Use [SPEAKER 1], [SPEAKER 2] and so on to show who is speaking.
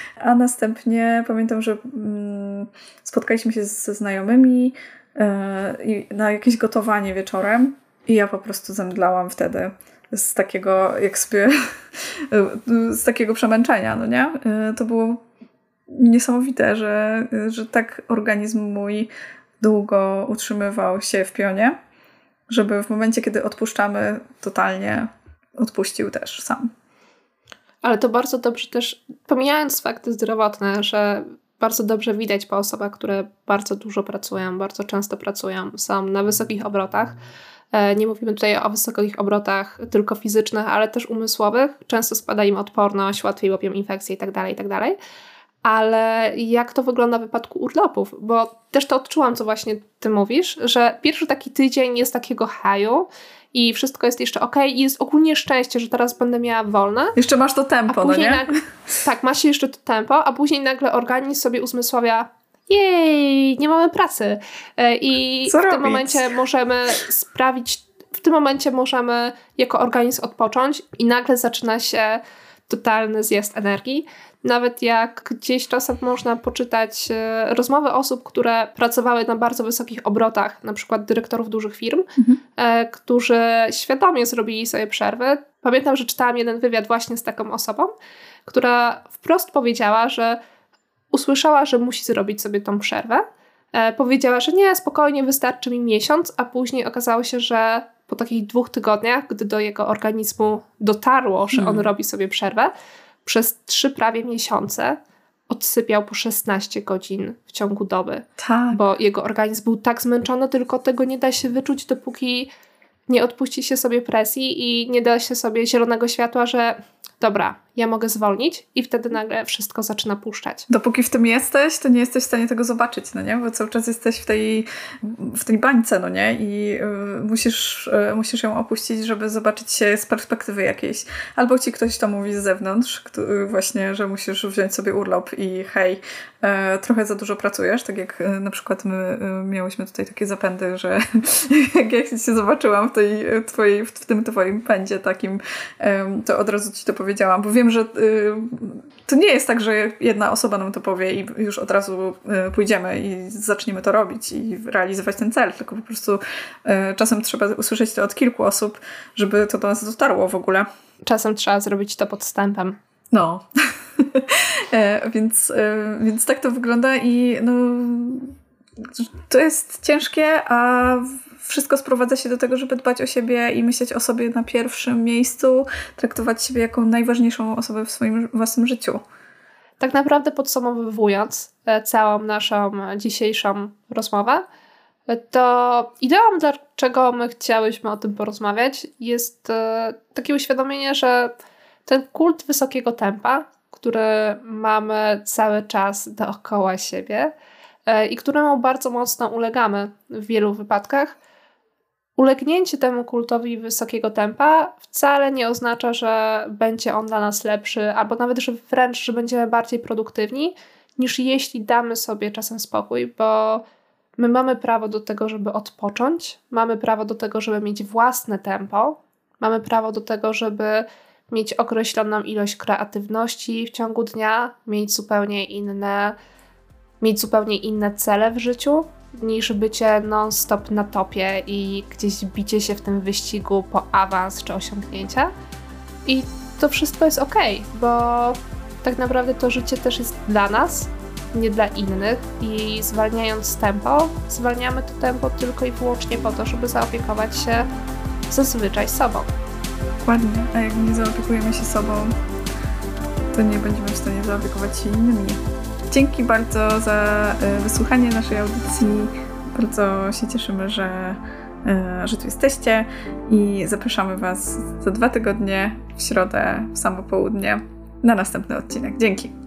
[SPEAKER 1] a następnie pamiętam, że mm, spotkaliśmy się ze znajomymi na jakieś gotowanie wieczorem i ja po prostu zemdlałam wtedy z takiego, jak sobie, z takiego przemęczenia, no nie? Y, to było niesamowite, że, że tak organizm mój długo utrzymywał się w pionie, żeby w momencie, kiedy odpuszczamy totalnie, odpuścił też sam.
[SPEAKER 2] Ale to bardzo dobrze też, pomijając fakty zdrowotne, że bardzo dobrze widać po osobach, które bardzo dużo pracują, bardzo często pracują, są na wysokich obrotach, E, nie mówimy tutaj o wysokich obrotach tylko fizycznych, ale też umysłowych. Często spada im odporność, łatwiej łapią infekcje itd., tak itd. Tak ale jak to wygląda w wypadku urlopów? Bo też to odczułam, co właśnie ty mówisz, że pierwszy taki tydzień jest takiego haju i wszystko jest jeszcze ok i jest ogólnie szczęście, że teraz będę miała wolne.
[SPEAKER 1] Jeszcze masz to tempo, no nie?
[SPEAKER 2] Nagle, tak, ma się jeszcze to tempo, a później nagle organizm sobie uzmysławia jej, nie mamy pracy. E, I Co w robić? tym momencie możemy sprawić, w tym momencie możemy jako organizm odpocząć i nagle zaczyna się totalny zjazd energii. Nawet jak gdzieś czasem można poczytać e, rozmowy osób, które pracowały na bardzo wysokich obrotach, na przykład dyrektorów dużych firm, mhm. E, którzy świadomie zrobili sobie przerwy. Pamiętam, że czytałam jeden wywiad właśnie z taką osobą, która wprost powiedziała, że usłyszała, że musi zrobić sobie tą przerwę. E, powiedziała, że nie, spokojnie, wystarczy mi miesiąc, a później okazało się, że po takich dwóch tygodniach, gdy do jego organizmu dotarło, że on hmm. robi sobie przerwę, przez trzy prawie miesiące odsypiał po 16 godzin w ciągu doby.
[SPEAKER 1] Tak.
[SPEAKER 2] Bo jego organizm był tak zmęczony, tylko tego nie da się wyczuć, dopóki nie odpuści się sobie presji i nie da się sobie zielonego światła, że dobra, ja mogę zwolnić i wtedy nagle wszystko zaczyna puszczać.
[SPEAKER 1] Dopóki w tym jesteś, to nie jesteś w stanie tego zobaczyć, no nie? Bo cały czas jesteś w tej, w tej bańce, no nie? I y, musisz, y, musisz ją opuścić, żeby zobaczyć się z perspektywy jakiejś. Albo ci ktoś to mówi z zewnątrz, który, właśnie, że musisz wziąć sobie urlop i hej, y, trochę za dużo pracujesz, tak jak y, na przykład my y, miałyśmy tutaj takie zapędy, że jak ja się zobaczyłam w, tej, twojej, w tym twoim pędzie takim, to od razu ci to powiedziałam, bo wiem, że y, to nie jest tak, że jedna osoba nam to powie i już od razu y, pójdziemy i zaczniemy to robić i realizować ten cel, tylko po prostu y, czasem trzeba usłyszeć to od kilku osób, żeby to do nas dotarło w ogóle.
[SPEAKER 2] Czasem trzeba zrobić to podstępem.
[SPEAKER 1] No. E, więc, więc tak to wygląda i no, to jest ciężkie, a wszystko sprowadza się do tego, żeby dbać o siebie i myśleć o sobie na pierwszym miejscu, traktować siebie jako najważniejszą osobę w swoim własnym życiu.
[SPEAKER 2] Tak naprawdę podsumowując e, całą naszą dzisiejszą rozmowę, e, to ideą, dlaczego my chciałyśmy o tym porozmawiać, jest e, takie uświadomienie, że ten kult wysokiego tempa, który mamy cały czas dookoła siebie i któremu bardzo mocno ulegamy w wielu wypadkach, Ulegnięcie temu kultowi wysokiego tempa wcale nie oznacza, że będzie on dla nas lepszy, albo nawet, że wręcz, że będziemy bardziej produktywni, niż jeśli damy sobie czasem spokój, bo my mamy prawo do tego, żeby odpocząć, mamy prawo do tego, żeby mieć własne tempo, mamy prawo do tego, żeby mieć określoną ilość kreatywności w ciągu dnia, mieć zupełnie inne, mieć zupełnie inne cele w życiu, niż bycie non-stop na topie i gdzieś bicie się w tym wyścigu po awans czy osiągnięcia. I to wszystko jest ok, bo tak naprawdę to życie też jest dla nas, nie dla innych i zwalniając tempo, zwalniamy to tempo tylko i wyłącznie po to, żeby zaopiekować się zazwyczaj sobą.
[SPEAKER 1] Dokładnie, a jak nie zaopiekujemy się sobą, to nie będziemy w stanie zaopiekować się innymi. Dzięki bardzo za e, wysłuchanie naszej audycji. Bardzo się cieszymy, że, e, że tu jesteście i zapraszamy Was za dwa tygodnie w środę w samo południe na następny odcinek. Dzięki.